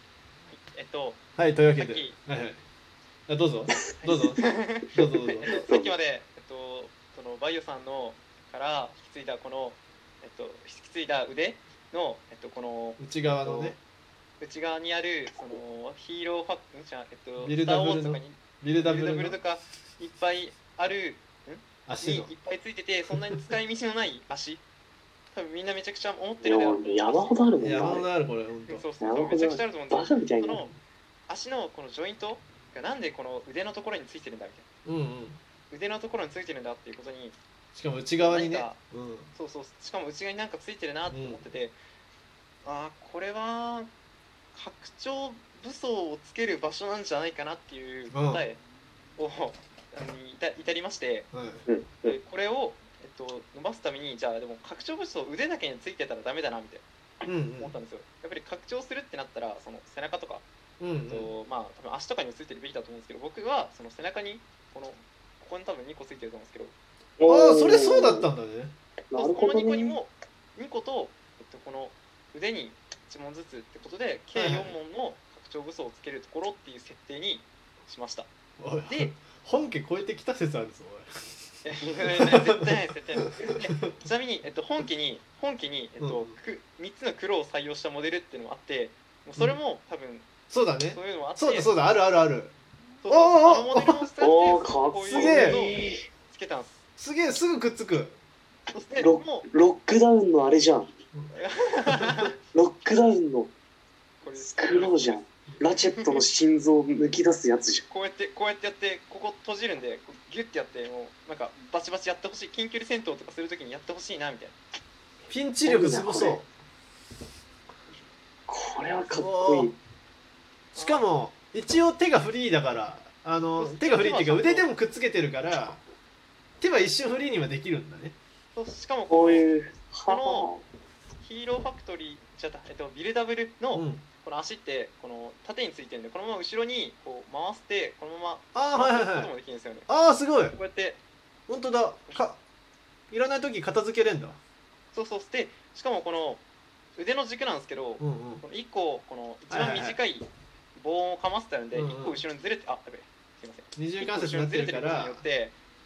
とはいというわけさっできはいはいあどう ぞどうぞどうぞどうぞさっきまで、えっと、そのバイオさんのから引き継いだこの、えっと、引き継いだ腕の、えっと、この内側のね内側にあるそのヒーローファクんじゃんえっとビルスターダウブォールズとのかにビルダビブルダブルルのとかいっぱいあるに足いのっぱいついててそんなに使い道のない足多分みんなめちゃくちゃ思ってるでも山ほどあるもんいやなもあうれなるこれ本当そうそうそうめちゃくちゃあると思うんだバカみたいそになの足のこのジョイントがなんでこの腕のところについてるんだみたいうんうんな腕のところについてるんだっていうことにしかも内側にね何かうんそうそうしかも内側になんかついてるなと思ってて、あーこれは拡張武装をつける場所なんじゃないかなっていう答えを、あのに至至りましてはいうんうんでこれを、えっと、伸ばすためにじゃあでも拡張武装腕だけについてたらダメだなみたいなうんうん思ったんですよ、やっぱり拡張するってなったらその背中とか、うんうえっんとまあ多分足とかにもついてるべきだと思うんですけど僕はその背中にこのここに多分2個ついてると思うんですけどああそれそうだったんだねなそうるこのほど2個にねも2個と、えっと、この腕に1問ずつってことで計はい4はい問の拡張武装をつけるところっていう設定にしました。おいで本家超えてきた説あるぞいや絶対ない絶対ないでちなみに、えっと、本機に本機に、えっとうんく3つの黒を採用したモデルっていうのもあってもうそれも多分そうだねそういうのもあって、そうだそうだあるあるあるそうそうおーおあーのモデルを使っておおかっこうすすいげうのをげえつけたんです。すげえすぐくっつくそしてロもうロックダウンのあ れじゃんロックダウンのこれスクローじゃんラチェットの心臓を抜き出すやつじこうやってこうやってやってここ閉じるんでこうギュッてやってもうなんかバチバチやってほしい近距離戦闘とかするときにやってほしいなみたいなピンチ力すごそうゃんこれはかっこいいしかも一応手がフリーだからあのそう手がフリーっていうか手は腕でもくっつけてるから手は一瞬フリーにはできるんだねそうしかもこうういうこはのヒーローファクトリーじゃった、えっと、ビルダブルうのんこの足ってこの縦についてるんでこのまま後ろにこう回してこのまああまはいは回いすこはともいできるんですよねああすごいこうやって本当だかいらない時片付けれんだそうそうしてしかもこの腕の軸なんですけどうんうんこの1個この一番はいはいはい短い棒をかませてあるんでうんうん1個後ろにずれてあやべえすいません二重関節になってるかにらよって